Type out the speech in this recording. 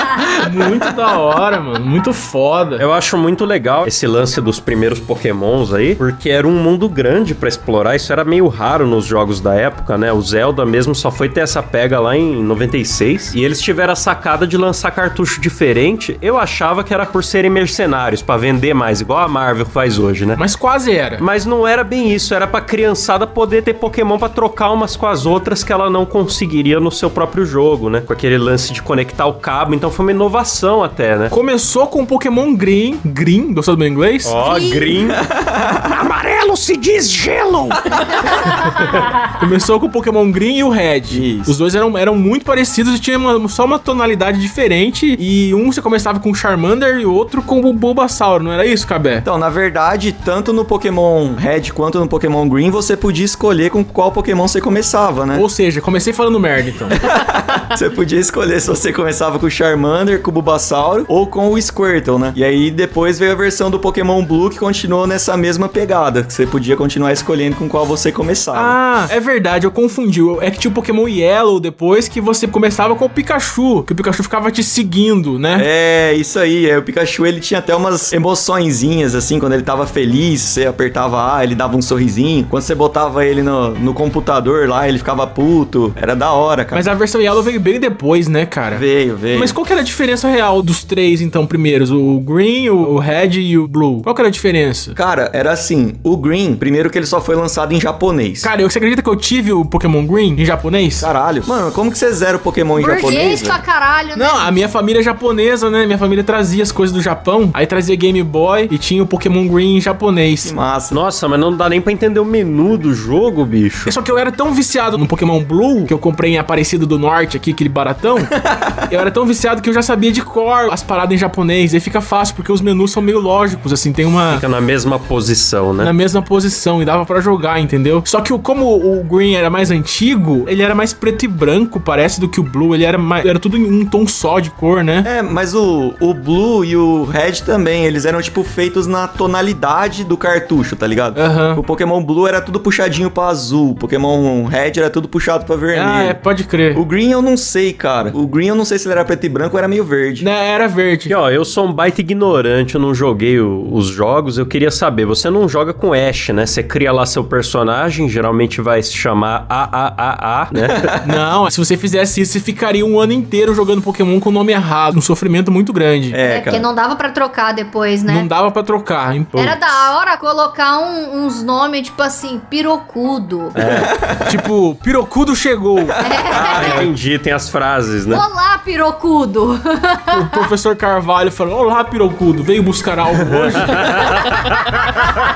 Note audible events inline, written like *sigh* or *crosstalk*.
Muito da hora, mano. Muito foda. Eu acho muito legal esse lance dos primeiros Pokémons aí, porque era um mundo grande pra explorar, isso era meio raro nos jogos da época, né? O Zelda mesmo só foi ter essa pega lá em 96, e eles tiveram a sacada de lançar cartucho diferente. Eu achava que era por serem mercenários, pra vender mais, igual a Marvel faz hoje, né? Mas quase era. Mas não era bem isso, era pra criançada poder ter Pokémon pra trocar umas com as outras que ela não conseguiria no seu próprio jogo, né? Com aquele lance de conectar o cabo, então foi uma inovação até, né? Começou com o Pokémon Green. Green? Gostou do meu inglês? Ó, green. *laughs* Amarelo se diz gelo. Começou com o Pokémon Green e o Red. Isso. Os dois eram, eram muito parecidos e tinham uma- só uma tonalidade diferente. E um você começava com o Charmander e o outro com o Bulbasaur, não era isso, Cabé? Então, na verdade, tanto no Pokémon Red quanto no Pokémon Green, você podia escolher com qual Pokémon você começava, né? Ou seja, comecei falando merda, *laughs* então. Você podia escolher se você começava com o Charmander, com o Bulbasauro ou com o Squirtle, né? E aí depois veio a versão do Pokémon Blue que continuou nessa mesma pegada, que você podia continuar escolhendo com qual você começava. ah, é verdade, eu confundi. Eu- É que tinha o Pokémon Yellow depois que você começava com o Pikachu, que o Pikachu ficava te seguindo, né? É, isso aí. É, o Pikachu, ele tinha até umas emoçõezinhas, assim, quando ele tava feliz, você apertava A, ele dava um sorrisinho. Quando você botava ele no, no computador lá, ele ficava puto. Era da hora, cara. Mas a versão Yellow veio bem depois, né, cara? Veio, veio. Mas qual que era a diferença real dos três, então, primeiros? O Green, o o Red e o Blue? Qual que era a diferença? Cara, era assim, o Green, primeiro que ele só foi lançado em japonês. Cara, eu- você acredita que eu tive o Pokémon Green em japonês? Caralho. Mano, como que você zera o Pokémon em japonês? Burguês pra velho? caralho, né? Não, a minha família é japonesa, né? Minha família trazia as coisas do Japão, aí trazia Game Boy e tinha o Pokémon Green em japonês. Que massa. Nossa, mas não dá nem pra entender o menu do jogo, bicho. Só que eu era tão viciado no Pokémon Blue, que eu comprei em Aparecido do Norte aqui, aquele baratão. eu era tão viciado que eu já sabia de cor as paradas em japonês. Aí fica fácil, porque os menus são meio lógicos, assim, tem uma. Fica na mesma posição, né? na mesma posição e dava pra jogar, entendeu? Só que o- como o Green era mais antigo, ele era mais preto e branco, parece, do que o Blue. Ele era mais, era tudo em um tom só de cor, né? É, mas o, o Blue e o Red também, eles eram, tipo, feitos na tonalidade do cartucho, tá ligado? Aham. O Pokémon Blue era tudo puxadinho pra azul, o Pokémon Red era tudo puxado pra Ah, é, vermelho. pode crer. O Green eu não sei, cara. O Green eu não sei se ele era preto e branco ou era meio verde. Né, era Aqui, verde. ó, eu sou um baita ignorante, eu não joguei o- os jogos, eu queria saber, você não joga com Ash, né? Você cria lá seu personagem, geralmente vai se chamar AAAA, né? *laughs* Não, se você fizesse isso, você ficaria um ano inteiro jogando Pokémon com o nome errado. Um sofrimento muito grande. É, É, porque cara. não dava pra trocar depois, né? Não dava pra trocar. hein? Era da hora colocar um- uns nomes, tipo assim, pirocudo. É. *laughs* Tipo, Pirocudo chegou. ah, entendi, tem as frases, né? Olá, pirocudo! o professor Carvalho falou: Olá, Pirocudo, veio buscar algo hoje.